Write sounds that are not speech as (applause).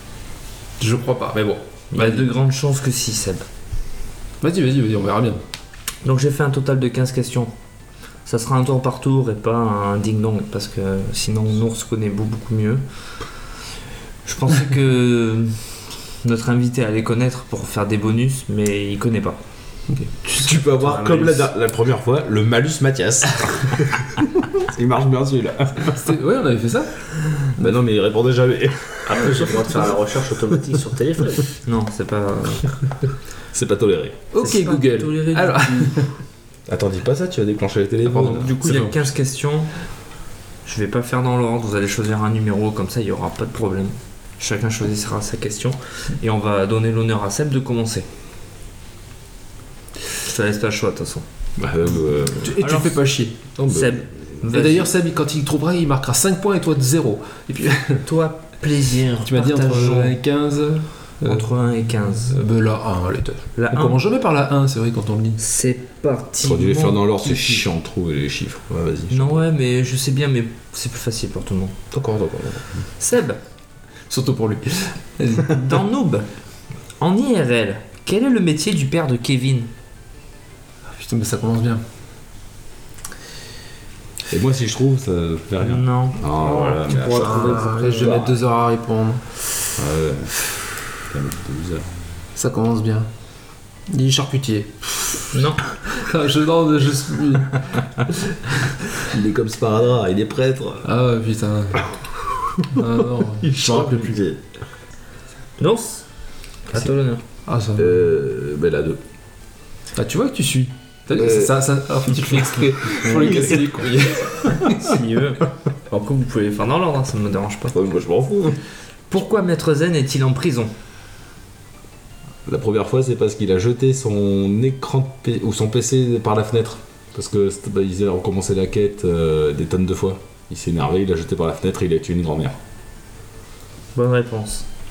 Je crois pas, mais bon. Bah, Il y a de grandes chances que si, Seb. Vas-y, vas-y, vas-y, on verra bien. Donc j'ai fait un total de 15 questions. Ça sera un tour par tour et pas un ding-dong parce que sinon on se connaît beaucoup, beaucoup mieux. Je pensais que notre invité allait connaître pour faire des bonus, mais il connaît pas. (laughs) Tu peux avoir Un comme la, malus. la première fois le malus Mathias. (laughs) il marche bien celui-là. (laughs) C'était- Ouais, on avait fait ça Bah non mais il répondait jamais. Après, j'ai le droit de faire la recherche automatique sur (laughs) téléphone. Non, c'est pas. C'est pas toléré. Ok, c'est pas Google. toléré du Alors- (laughs) tout. Attends dis pas ça, tu vas déclencher le téléphone. téléphone. du coup, C'est il y a bon. 15 questions. Je vais pas faire dans l'ordre, vous allez choisir un numéro, comme ça il y aura pas de problème. Chacun choisira sa question et on va donner l'honneur à Seb de commencer. Je te laisse pas le choix de toute façon. Bah, euh, Tu- Et tu fais pas chier. Oh, bah, Seb, Et vas-y. d'ailleurs, Seb, quand il trouvera, il marquera 5 points et toi 0. Et puis, toi, plaisir. (laughs) tu m'as dit entre partageons 1 et 15. euh, entre 1 et 15. euh, ben la 1, allez, t'as- La On 1, commence jamais par la 1, c'est vrai, quand on le lit. c'est parti. J'aurais dû les faire dans l'ordre, c'est Mon chiant de trouver les chiffres. Ouais vas-y. Non, ouais, mais je sais bien, mais c'est plus facile pour tout le monde. D'accord, d'accord. Seb, Surtout pour lui. dans Noob, en IRL, quel est le métier du père de Kevin Ah, Putain, mais ça commence bien. Et moi si je trouve ça fait rien. Non. Oh, voilà, mais ah, à Pour chaque fois, trouver, Ah, je vais mettre 2 heures à répondre. Ouais. Putain, mais c'est bizarre. Ça commence bien. Il est charcutier. (laughs) Non. Ah, je non, je suis. Il est comme Sparadra, il est prêtre. Ah (laughs) putain. Ah non. Je me rappelle plus. Lance à toi l'honneur. Ah ça. Euh. Ben la 2. Ah tu vois que tu suis. T'as vu Euh. ça, ça, ça- en fait, tu le fais exprès pour lui casser les couilles. S'il (laughs) veut. Après, vous pouvez les faire dans l'ordre, hein, ça ne me dérange pas. Moi je m'en fous. Pourquoi Maître Zen est-il en prison La première fois c'est parce qu'il a jeté son écran de P- ou son PC par la fenêtre. Parce que c'était- bah, ils avaient recommencé la quête euh, des tonnes de fois. Il s'est énervé, il l'a jeté par la fenêtre et il a tué une grand-mère. Bonne réponse.